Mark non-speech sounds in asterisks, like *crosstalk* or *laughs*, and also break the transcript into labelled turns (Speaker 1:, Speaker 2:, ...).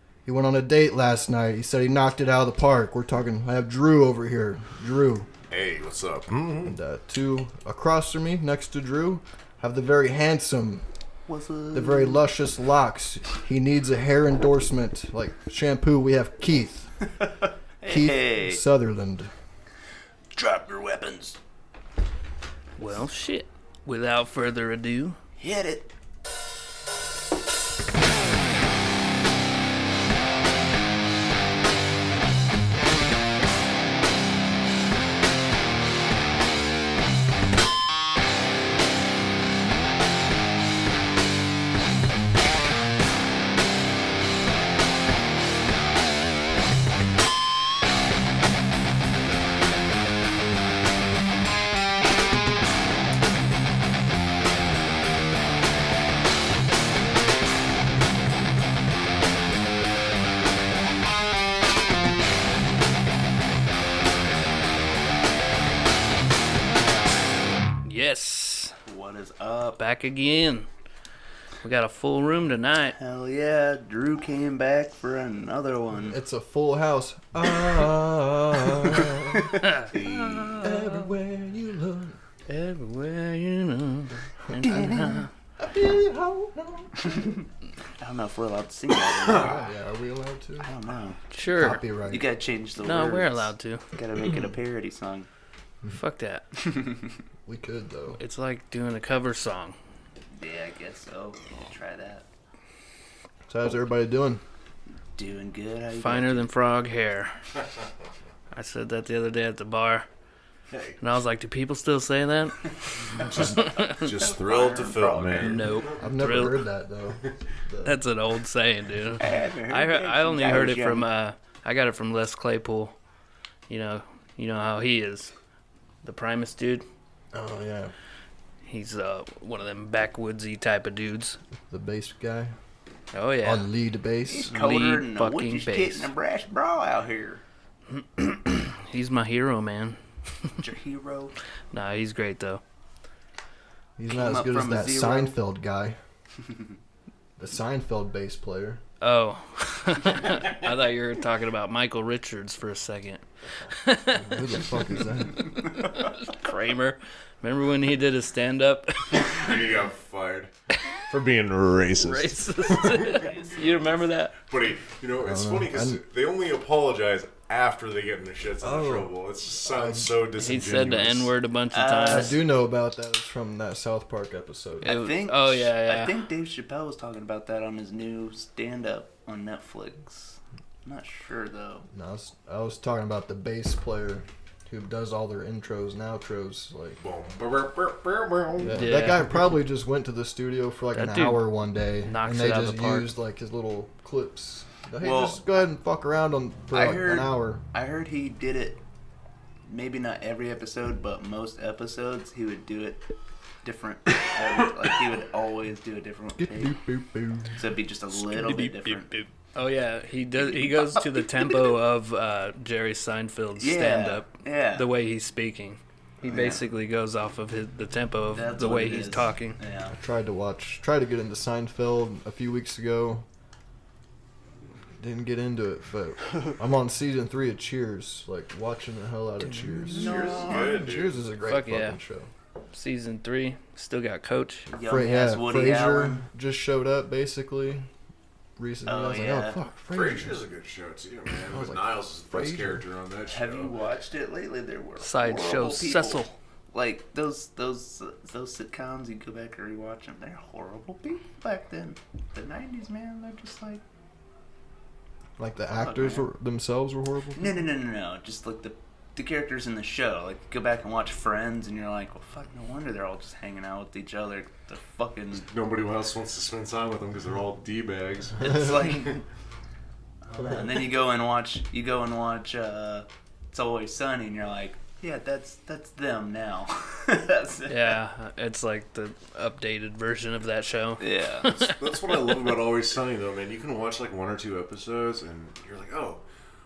Speaker 1: He went on a date last night. He said he knocked it out of the park. We're talking. I have Drew over here. Drew.
Speaker 2: Hey, what's up?
Speaker 1: And uh, two across from me, next to Drew, have the very handsome, the very luscious locks. He needs a hair endorsement like shampoo. We have Keith. *laughs* Keith
Speaker 3: Hey.
Speaker 1: Sutherland.
Speaker 3: Drop your weapons.
Speaker 4: Well, shit. Without further ado,
Speaker 3: Hit it.
Speaker 4: Back again. We got a full room tonight.
Speaker 3: Hell yeah, Drew came back for another one.
Speaker 1: It's a full house. Ah, *laughs* everywhere you look.
Speaker 4: Everywhere you know.
Speaker 1: I feel you.
Speaker 3: I don't know if we're allowed to sing that. or. *laughs*
Speaker 1: Yeah, are we allowed to?
Speaker 3: I don't know.
Speaker 4: Sure.
Speaker 1: Copyright.
Speaker 3: You gotta change the
Speaker 4: No,
Speaker 3: words.
Speaker 4: we're allowed to.
Speaker 3: Gotta make it a parody song.
Speaker 4: Fuck that. *laughs*
Speaker 1: We could though.
Speaker 4: It's like doing a cover song.
Speaker 3: Yeah, I guess so. Yeah, try that.
Speaker 1: So how's everybody doing?
Speaker 3: Doing good. How you
Speaker 4: Finer than frog hair. *laughs* I said that the other day at the bar.
Speaker 2: Hey,
Speaker 4: And I was like, do people still say that? *laughs*
Speaker 2: just thrilled to film, man.
Speaker 4: Nope.
Speaker 1: I've never
Speaker 4: Thrill-
Speaker 1: heard that though. *laughs*
Speaker 4: That's an old saying, dude.
Speaker 3: I haven't heard
Speaker 4: I I only heard
Speaker 3: was
Speaker 4: it from uh I got it from Les Claypool. You know, you know how he is. The Primus dude.
Speaker 1: oh yeah,
Speaker 4: He's uh one of them backwoodsy type of dudes.
Speaker 1: the bass guy
Speaker 4: Oh yeah.
Speaker 1: on lead bass.
Speaker 3: He's colder
Speaker 4: lead
Speaker 3: than a
Speaker 4: fucking
Speaker 3: witch's
Speaker 4: bass.
Speaker 3: tit in a brass bra out here. *clears throat*
Speaker 4: He's my hero, man. *laughs*
Speaker 3: Your hero.
Speaker 4: Nah, he's great though.
Speaker 1: He's
Speaker 3: Came
Speaker 1: not as good as that
Speaker 3: zero.
Speaker 1: Seinfeld guy. *laughs* the Seinfeld bass player.
Speaker 4: Oh, *laughs* I thought you were talking about Michael Richards for a second.
Speaker 1: Who the fuck is that?
Speaker 4: Kramer. Remember when he did a stand up?
Speaker 2: And he got fired. *laughs* for being racist.
Speaker 4: Racist. *laughs* you remember that?
Speaker 2: But he, you know, it's
Speaker 1: I
Speaker 2: funny because they only apologize after they get into shit ton of
Speaker 1: Oh.
Speaker 2: trouble. It sounds so disingenuous.
Speaker 4: He said the N word a bunch of
Speaker 3: Uh,
Speaker 1: I do know about that. It's from that South Park episode.
Speaker 3: I think.
Speaker 4: oh, yeah, yeah.
Speaker 3: I think Dave Chappelle was talking about that on his new stand-up on Netflix. I'm not sure though.
Speaker 1: No, I was, I was talking about the bass player who does all their intros and outros. Like, yeah,
Speaker 4: Yeah.
Speaker 1: that guy probably just went to the studio for like
Speaker 4: That
Speaker 1: an
Speaker 4: dude
Speaker 1: hour one day,
Speaker 4: knocks
Speaker 1: and they
Speaker 4: it out of
Speaker 1: just
Speaker 4: the park.
Speaker 1: used like his little clips. Hey,
Speaker 3: Well,
Speaker 1: just go ahead and fuck around on for
Speaker 3: I
Speaker 1: like
Speaker 3: heard-
Speaker 1: an hour.
Speaker 3: I heard he did it. Maybe not every episode, but most episodes he would do it different. like he would always do a different *laughs* take, so it'd be just a little bit different.
Speaker 4: Oh yeah, he does. He goes to the tempo of uh, Jerry Seinfeld's
Speaker 3: Yeah,
Speaker 4: stand-up.
Speaker 3: yeah.
Speaker 4: The way he's speaking, he
Speaker 3: Yeah.
Speaker 4: basically goes off of his the tempo of
Speaker 3: That's
Speaker 4: the way he's
Speaker 3: is.
Speaker 4: talking.
Speaker 3: Yeah.
Speaker 1: Tried to watch, tried to get into Seinfeld a few weeks ago. Didn't get into it, but *laughs* I'm on season three of Cheers. Like watching the hell out of Cheers.
Speaker 2: Cheers is good, dude.
Speaker 1: Cheers is a great
Speaker 4: Fuck
Speaker 1: fucking
Speaker 4: yeah.
Speaker 1: show.
Speaker 4: Season three, still got Coach.
Speaker 3: Young
Speaker 1: Fra-
Speaker 3: ass
Speaker 1: yeah,
Speaker 3: Woody
Speaker 1: Frasier
Speaker 3: Allen.
Speaker 1: just showed up basically recently.
Speaker 3: Oh,
Speaker 1: I was
Speaker 3: yeah.
Speaker 1: like, oh fuck,
Speaker 2: Frasier's
Speaker 1: Frasier.
Speaker 2: a good show too, man.
Speaker 1: I was
Speaker 2: But
Speaker 1: like,
Speaker 2: Niles is the best
Speaker 1: Frasier.
Speaker 2: character on that show.
Speaker 3: Have you watched it lately? There were
Speaker 4: Sideshow
Speaker 3: horrible.
Speaker 4: Cecil.
Speaker 3: Like those those those sitcoms, you go back and rewatch them. They're horrible people back then. The '90s, man, they're just like
Speaker 1: Like the actors were, themselves were horrible.
Speaker 3: no, no, no, no, no. Just like the the characters in the show. Like go back and watch Friends, and you're like, well, fuck, no wonder they're all just hanging out with each other. They're fucking.
Speaker 2: Nobody else wants to spend time with them because they're all d bags. *laughs*
Speaker 3: It's like. *laughs* and then you go and watch. You go and watch. uh It's Always Sunny, and you're like, yeah, that's that's them now. *laughs* that's it.
Speaker 4: Yeah, it's like the updated version of that show.
Speaker 3: Yeah.
Speaker 2: That's what I love about Always Sunny, though, man. You can watch like one or two episodes, and you're like, oh.